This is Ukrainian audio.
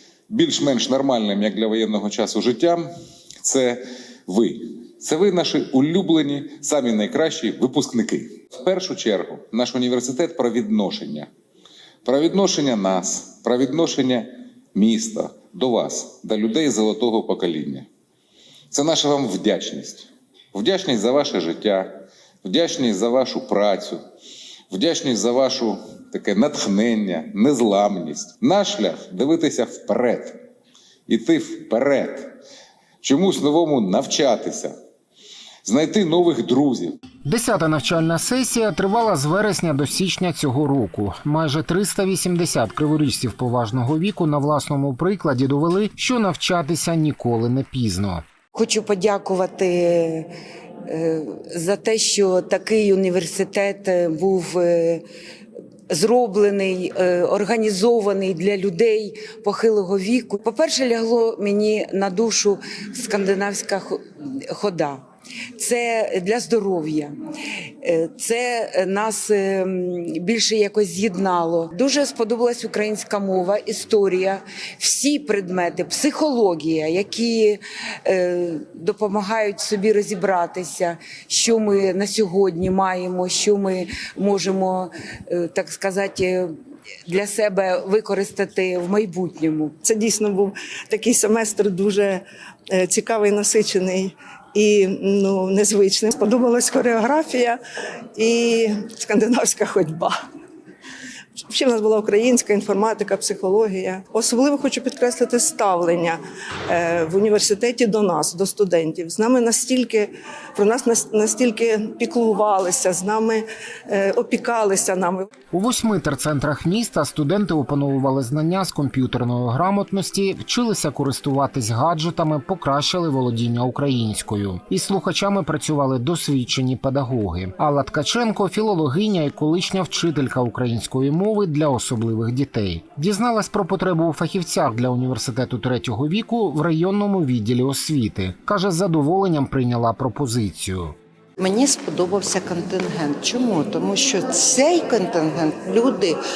більш-менш нормальним, як для воєнного часу, життям, це ви. Це ви, наші улюблені, самі найкращі випускники. В першу чергу, наш університет про відношення, про відношення нас, про відношення міста до вас, до людей золотого покоління. Це наша вам вдячність. Вдячність за ваше життя, вдячність за вашу працю, вдячність за вашу таке натхнення, незламність. Наш шлях дивитися вперед, іти вперед, чомусь новому навчатися, знайти нових друзів. Десята навчальна сесія тривала з вересня до січня цього року. Майже 380 криворіжців поважного віку на власному прикладі довели, що навчатися ніколи не пізно. Хочу подякувати за те, що такий університет е, був е, зроблений, е, організований для людей похилого віку. По-перше, лягло мені на душу скандинавська хо- хода. Це для здоров'я, Е, це нас е, більше якось з'єднало. Дуже сподобалась українська мова, історія, всі предмети, психологія, які е, допомагають собі розібратися, що ми на сьогодні маємо, що ми можемо, так сказати, для себе використати в майбутньому. Це дійсно був такий семестр дуже цікавий, насичений і ну, незвичним. Сподобалась хореографія і скандинавська ходьба. Ще в нас була українська інформатика, психологія. Особливо хочу підкреслити ставлення е, в університеті до нас, до студентів. З нами настільки про нас нас- настільки піклувалися, з нами е, опікалися нами. У восьми терцентрах міста студенти опановували знання з комп'ютерної грамотності, вчилися користуватись гаджетами, покращили володіння українською. Із слухачами працювали досвідчені педагоги. Алла Ткаченко, філологиня і колишня вчителька української мови для особливих дітей. Дізналась про потребу у фахівцях для університету третього віку в районному відділі освіти. каже, з задоволенням прийняла пропозицію. Мені сподобався контингент. Чому? Тому що цей контингент люди.